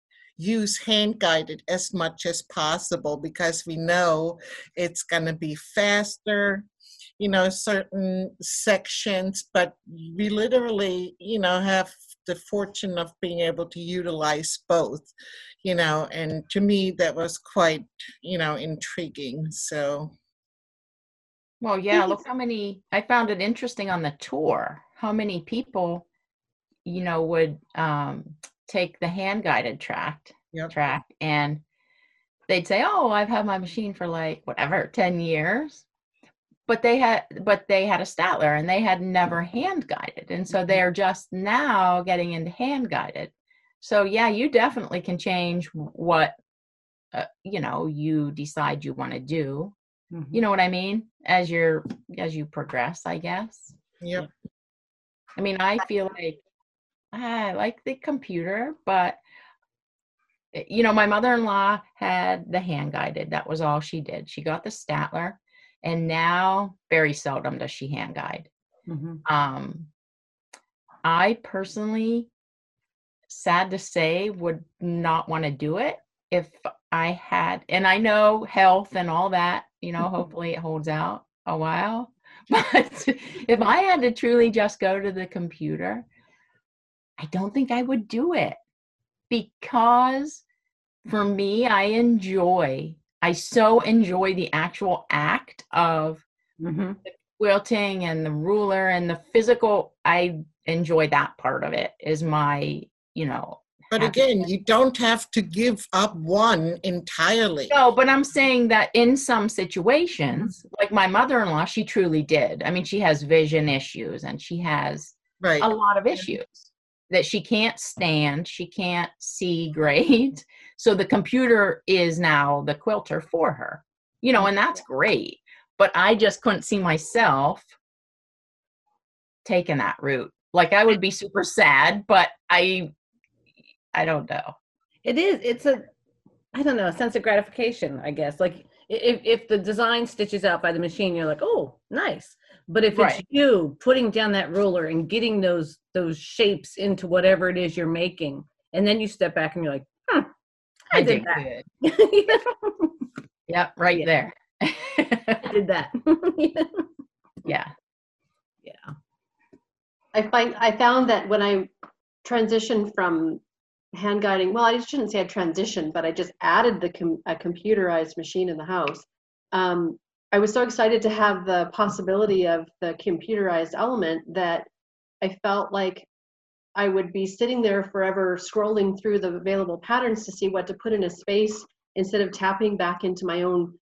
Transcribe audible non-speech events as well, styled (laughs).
use hand guided as much as possible because we know it's going to be faster you know certain sections but we literally you know have the fortune of being able to utilize both you know and to me that was quite you know intriguing so well yeah look how many i found it interesting on the tour how many people you know would um take the hand guided track yep. track and they'd say, "Oh, I've had my machine for like whatever 10 years." But they had but they had a Statler and they had never hand guided. And so mm-hmm. they're just now getting into hand guided. So yeah, you definitely can change what uh, you know, you decide you want to do. Mm-hmm. You know what I mean? As you're as you progress, I guess. Yep. I mean, I feel like I like the computer, but eh, you know, my mother-in-law had the hand guided. That was all she did. She got the Statler, and now very seldom does she hand guide. Mm-hmm. Um, I personally, sad to say, would not want to do it if I had, and I know health and all that. You know, (laughs) hopefully it holds out a while. (laughs) But if I had to truly just go to the computer I don't think I would do it because for me, I enjoy, I so enjoy the actual act of mm-hmm. the quilting and the ruler and the physical. I enjoy that part of it, is my, you know. But again, you don't have to give up one entirely. No, but I'm saying that in some situations, mm-hmm. like my mother in law, she truly did. I mean, she has vision issues and she has right. a lot of issues that she can't stand, she can't see great. (laughs) So the computer is now the quilter for her, you know, and that's great. But I just couldn't see myself taking that route. Like I would be super sad, but I, I don't know. It is. It's a, I don't know, a sense of gratification, I guess. Like if if the design stitches out by the machine, you're like, oh, nice. But if Right. it's you putting down that ruler and getting those those shapes into whatever it is you're making, and then you step back and you're like, huh, I, did, that. good. (laughs) Yep, right Yeah. there. I did that. (laughs) (laughs) yeah. yeah. I find I found that when I transitioned from hand guiding, well, I shouldn't say I transitioned, but I just added the com- a computerized machine in the house. Um, I was so excited to have the possibility of the computerized element that I felt like I would be sitting there forever scrolling through the available patterns to see what to put in a space instead of tapping back into my own